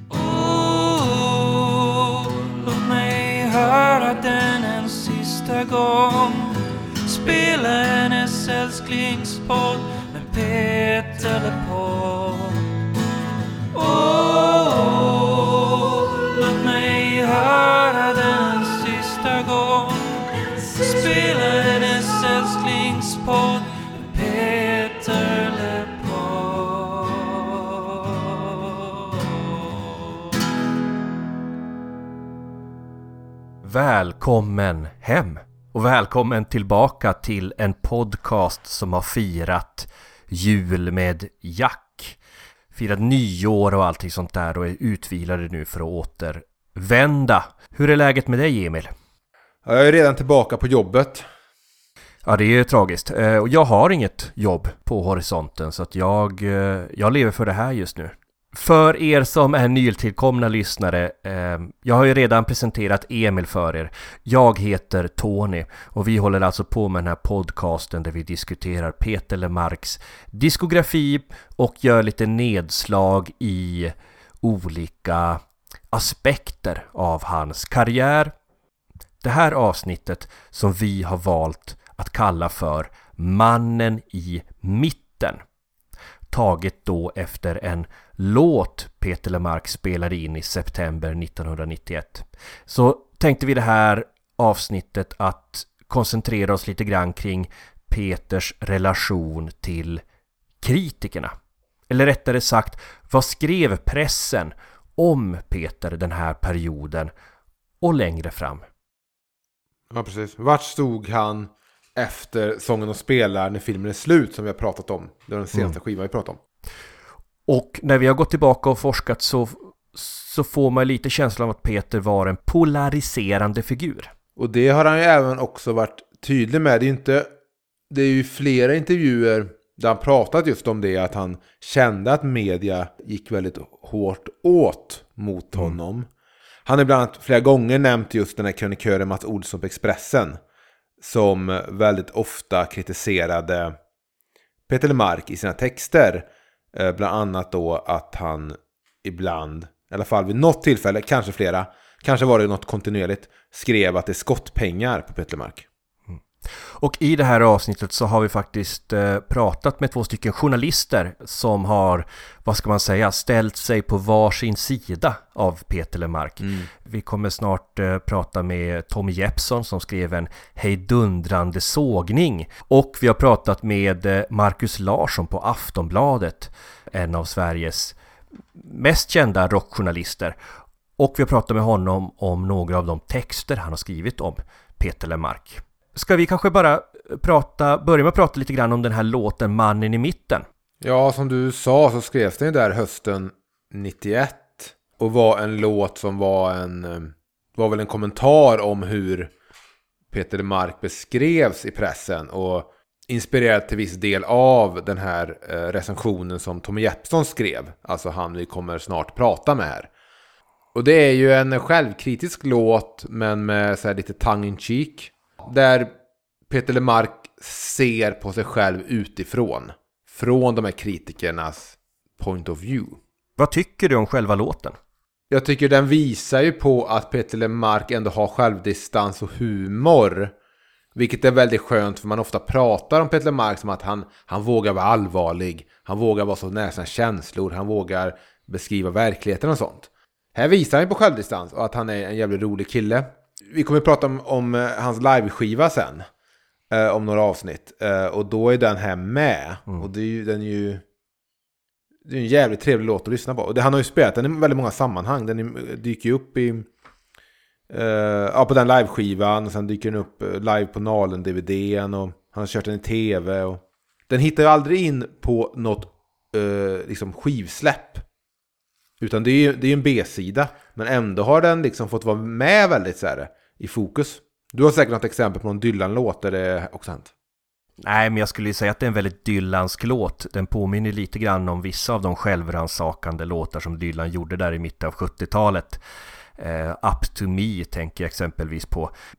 Oh, låt mig höra den en sista gång Spela hennes älsklingspodd med Peter LePaul Oh, Välkommen hem! Och välkommen tillbaka till en podcast som har firat jul med Jack. Firat nyår och allting sånt där och är utvilade nu för att återvända. Hur är läget med dig Emil? Ja, jag är redan tillbaka på jobbet. Ja, det är ju tragiskt. Eh, Och jag har inget jobb på horisonten så att jag, eh, jag lever för det här just nu. För er som är nytillkomna lyssnare, eh, jag har ju redan presenterat Emil för er. Jag heter Tony och vi håller alltså på med den här podcasten där vi diskuterar Peter Lemarks diskografi och gör lite nedslag i olika aspekter av hans karriär. Det här avsnittet som vi har valt att kalla för Mannen i mitten taget då efter en låt Peter Lemark spelade in i september 1991. Så tänkte vi det här avsnittet att koncentrera oss lite grann kring Peters relation till kritikerna. Eller rättare sagt, vad skrev pressen om Peter den här perioden och längre fram? Ja, precis. Vart stod han efter Sången och spelar när filmen är slut som vi har pratat om? Det var den senaste skivan vi pratade om. Och när vi har gått tillbaka och forskat så, så får man lite känslan av att Peter var en polariserande figur. Och det har han ju även också varit tydlig med. Det är ju inte... Det är ju flera intervjuer där han pratat just om det. Att han kände att media gick väldigt hårt åt mot honom. Han har bland annat flera gånger nämnt just den här krönikören Mats Olsson på Expressen. Som väldigt ofta kritiserade Peter Lemark i sina texter. Eh, Bland annat då att han ibland, i alla fall vid något tillfälle, kanske flera, kanske var det något kontinuerligt, skrev att det är skottpengar på Petlemark. Och i det här avsnittet så har vi faktiskt eh, pratat med två stycken journalister som har, vad ska man säga, ställt sig på varsin sida av Peter Lemark. Vi kommer snart eh, prata med Tommy Jeppsson som skrev en hejdundrande sågning. Och vi har pratat med eh, Marcus Larsson på Aftonbladet, en av Sveriges mest kända rockjournalister. Och vi har pratat med honom om några av de texter han har skrivit om Peter Lemark. Ska vi kanske bara prata, börja med att prata lite grann om den här låten Mannen i mitten? Ja, som du sa så skrevs den ju där hösten 91. Och var en låt som var en, eh, var väl en kommentar om hur Peter Lemark beskrevs i pressen. Och inspirerad till viss del av den här eh, recensionen som Tommy Jeppsson skrev. Alltså han vi kommer snart prata med här. Och det är ju en självkritisk låt men med så här lite tongue in cheek. Där Peter Lemark ser på sig själv utifrån. Från de här kritikernas point of view. Vad tycker du om själva låten? Jag tycker den visar ju på att Peter Lemark ändå har självdistans och humor. Vilket är väldigt skönt för man ofta pratar om Peter Lemark som att han, han vågar vara allvarlig. Han vågar vara så nära sina känslor. Han vågar beskriva verkligheten och sånt. Här visar han ju på självdistans och att han är en jävligt rolig kille. Vi kommer att prata om, om eh, hans liveskiva sen. Eh, om några avsnitt. Eh, och då är den här med. Och det är ju, den är ju... Det är en jävligt trevlig låt att lyssna på. Och det, han har ju spelat den i väldigt många sammanhang. Den är, dyker ju upp i... eh, ja, på den liveskivan. Och sen dyker den upp eh, live på Nalen-DVDn. Och han har kört den i tv. Och... Den hittar ju aldrig in på något eh, liksom skivsläpp. Utan det är ju det är en B-sida. Men ändå har den liksom fått vara med väldigt så här, i fokus. Du har säkert något exempel på någon Dylan-låt där det också hänt. Nej, men jag skulle ju säga att det är en väldigt Dylansk låt. Den påminner lite grann om vissa av de självrannsakande låtar som Dylan gjorde där i mitten av 70-talet. Eh, Up to me tänker jag exempelvis på.